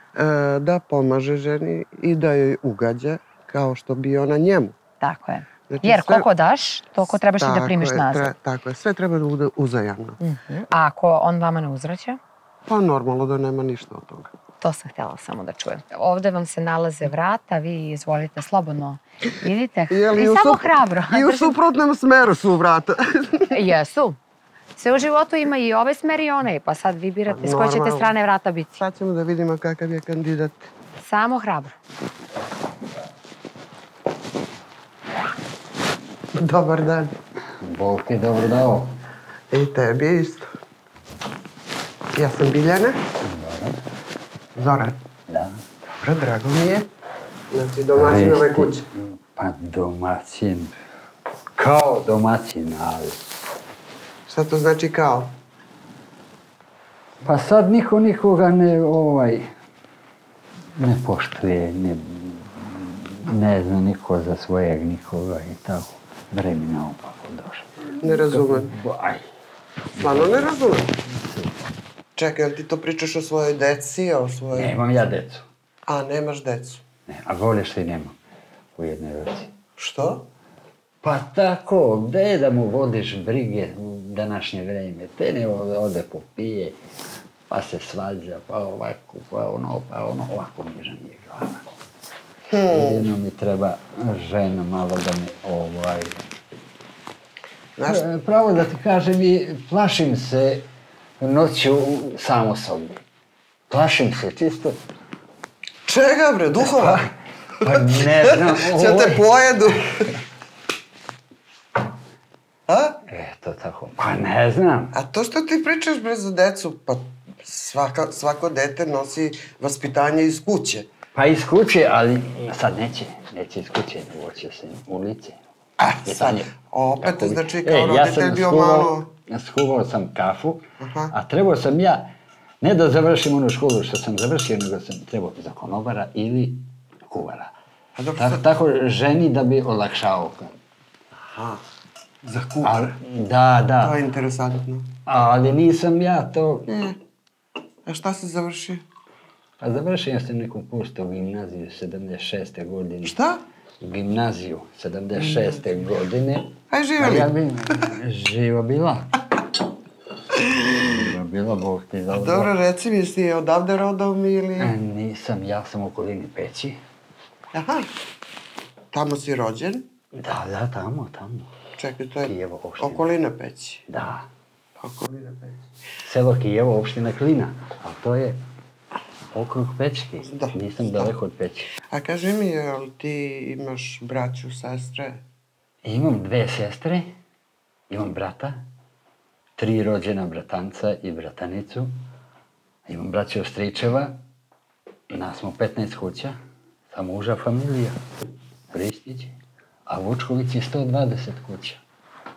da pomaže ženi i da joj ugađa kao što bi ona njemu. Tako je. Znači, Jer sve- koliko daš, toliko trebaš i da primiš je, nazad. tre- tako je, sve treba da bude uzajamno. Mhm. A ako on vama ne uzvraća? Pa normalno da nema ništa od toga. To sam htjela samo da čujem. Ovde vam se nalaze vrata, vi izvolite slobodno. Idite. I u samo sup- hrabro. I u suprotnom smeru su vrata. Jesu. Sve u životu ima i ove smer i one, pa sad vi birate s koje ćete strane vrata biti. Sad ćemo da vidimo kakav je kandidat. Samo hrabro. Dobar dan. Bog ti dobro dao. I tebi isto. Ja sam Biljana. Zoran. Da. Dobro, drago mi je. Znači, domaćin ove kuće. Pa domaćin. Kao domaćin, ali... Šta to znači kao? Pa sad niko nikoga ne, ovaj, ne poštuje, ne, ne zna niko za svojeg nikoga i tako. Vremena opako došlo. Ne razumem. Aj, Stvarno ne razumem. Čekaj, jel ti to pričaš o svojoj deci, o svojoj... nemam ja decu. A, nemaš decu. Ne, a voliš li nema u jednoj ruci. Što? Pa tako, gde da mu vodiš brige u današnje vreme? Te ne ode popije, pa se svađa, pa ovako, pa ono, pa ono, ovako mi je nije glava. Jedino mi treba žena malo da mi ovaj... Znaš, E, Pravo da ti kažem i plašim se noću samo sobi. Plašim se čisto. čega bre, duhova? Pa ne znam, Će te pojedu. A? Eto tako, pa ne znam. A to što ti pričaš bre za decu, pa svaka, svako dete nosi vaspitanje iz kuće. Pa iz kuće, ali sad neće, neće iz kuće, nego će se ulici. A, sad, opet, kako znači, kao E, ja roditelj sam bio skuvao- malo- Skuvao sam kafu, Aha. a trebao sam ja, ne da završim onu školu što sam završio, nego sam trebao za konobara ili kuvara. A dobro, tako, sad- tako ženi da bi olakšao. Aha, za. Ali, da, da, To je interesantno. ali nisam ja to, E, a šta si završio? Pa završio sam neku pustu gimnaziju 76. godine. Šta? Gimnaziju 76. godine. Aj, živjeli. ja bi živo bila. Živo bila, Bog ti dobro. Dobro, reci mi, jesi odavde rodom ili... E, Nisam, ja sam u okolini Peći. Aha, tamo si rođen. Da, da, tamo, tamo. Čekaj, to je Kijevo, opština. okolina Peći. Da. Okolina Peći. Selo Kijevo, opština Klina. A to je okrug Pečki. Da. Nisam daleko od Peći. A kaži mi, jel ti imaš braću, sestre? Imam dve sestre Imam brata, tri rođena bratanca i bratanicu. Imam braća Ostričeva, nas smo 15 kuća, samo uža familija, Ristić, a Vučković je 120 kuća.